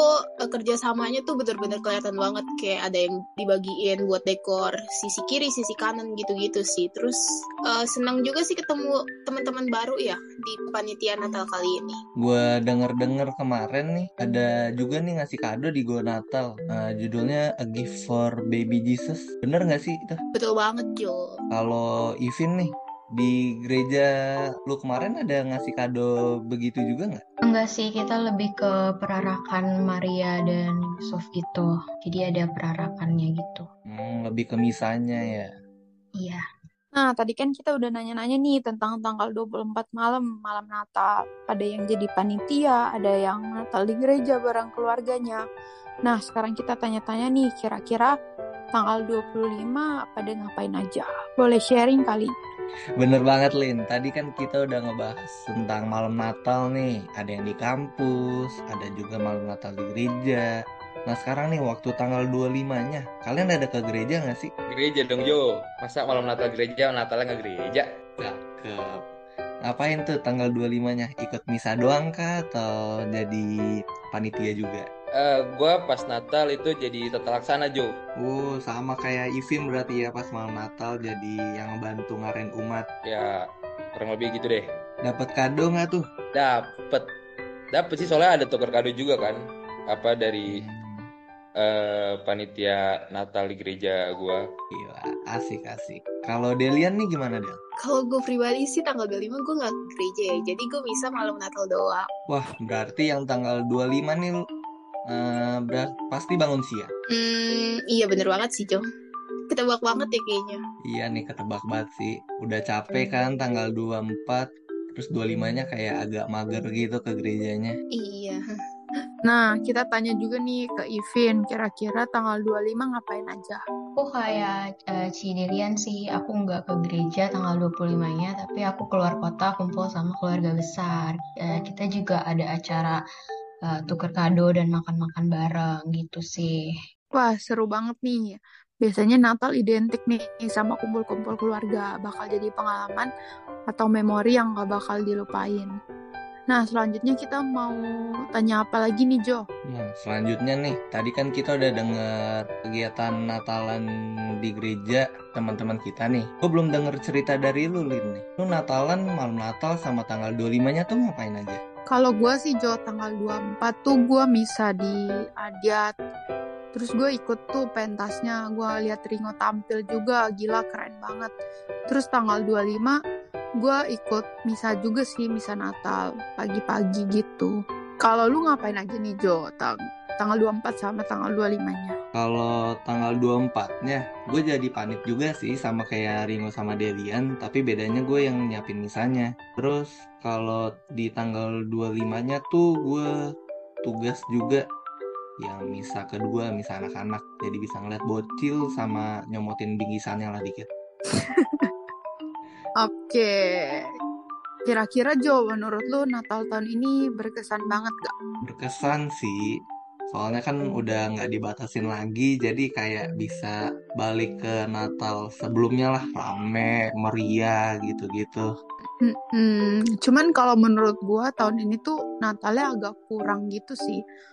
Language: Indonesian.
uh, kerjasamanya tuh bener-bener kelihatan banget kayak ada yang dibagiin buat dekor sisi kiri, sisi kanan gitu-gitu sih. Terus uh, senang juga sih ketemu teman-teman baru ya di panitia Natal kali ini. Gua denger-denger kemarin nih ada juga nih ngasih kado di gua Natal. Uh, judulnya A Gift for Baby Jesus. Bener nggak sih itu? Betul banget Jo. Kalau Ivin nih di gereja lu kemarin ada ngasih kado begitu juga nggak? Enggak sih, kita lebih ke perarakan Maria dan Yusuf gitu. Jadi ada perarakannya gitu. Hmm, lebih ke misanya ya? Iya. Nah, tadi kan kita udah nanya-nanya nih tentang tanggal 24 malam, malam Natal. Ada yang jadi panitia, ada yang Natal di gereja bareng keluarganya. Nah, sekarang kita tanya-tanya nih, kira-kira tanggal 25 pada ngapain aja? Boleh sharing kali? Bener banget Lin, tadi kan kita udah ngebahas tentang malam Natal nih Ada yang di kampus, ada juga malam Natal di gereja Nah sekarang nih waktu tanggal 25-nya, kalian ada ke gereja gak sih? Gereja dong Jo, masa malam Natal gereja, Natalnya nggak gereja? Cakep Ngapain tuh tanggal 25-nya? Ikut misa doang kah? Atau jadi panitia juga? Uh, eh, gue pas Natal itu jadi tata laksana Jo. Oh sama kayak Ivin berarti ya pas malam Natal jadi yang ngebantu ngaren umat. Ya kurang lebih gitu deh. Dapat kado nggak tuh? Dapet, dapet sih soalnya ada tuker kado juga kan. Apa dari eh, panitia Natal di gereja gua. Gila, asik asik. Kalau Delian nih gimana Del? Kalau gue pribadi sih tanggal 25 gue nggak ke gereja ya. Jadi gue bisa malam Natal doang. Wah, berarti yang tanggal 25 nih eh, berat, pasti bangun siang. Hmm, iya bener banget sih, Jo. Ketebak banget ya kayaknya. Iya nih ketebak banget sih. Udah capek kan tanggal 24 terus 25-nya kayak agak mager gitu ke gerejanya. Iya. Nah, kita tanya juga nih ke Ivin, kira-kira tanggal 25 ngapain aja? Aku kayak Ci Delian sih, aku nggak ke gereja tanggal 25-nya, tapi aku keluar kota kumpul sama keluarga besar. Eh, kita juga ada acara eh, tuker kado dan makan-makan bareng gitu sih. Wah, seru banget nih. Biasanya Natal identik nih sama kumpul-kumpul keluarga, bakal jadi pengalaman atau memori yang gak bakal dilupain. Nah, selanjutnya kita mau tanya apa lagi nih, Jo? Nah, selanjutnya nih, tadi kan kita udah denger kegiatan Natalan di gereja teman-teman kita nih. Gue belum denger cerita dari lu, Lin nih. Lu Natalan malam Natal sama tanggal 25-nya tuh ngapain aja? Kalau gue sih, Jo, tanggal 24 tuh gue misa di Adyat. Terus gue ikut tuh pentasnya, gue lihat Ringo tampil juga, gila keren banget. Terus tanggal 25 gue ikut misa juga sih, misa Natal, pagi-pagi gitu. Kalau lu ngapain aja nih Jo, Tang tanggal 24 sama tanggal 25-nya? Kalau tanggal 24-nya, gue jadi panik juga sih sama kayak Ringo sama Delian, tapi bedanya gue yang nyiapin misalnya. Terus kalau di tanggal 25-nya tuh gue tugas juga yang misa kedua, misa anak-anak. Jadi bisa ngeliat bocil sama nyomotin bingkisannya lah dikit. Oke. Kira-kira Jo, menurut lu Natal tahun ini berkesan banget gak? Berkesan sih, soalnya kan udah nggak dibatasin lagi, jadi kayak bisa balik ke Natal sebelumnya lah, rame, meriah gitu-gitu. Hmm, cuman kalau menurut gua tahun ini tuh Natalnya agak kurang gitu sih.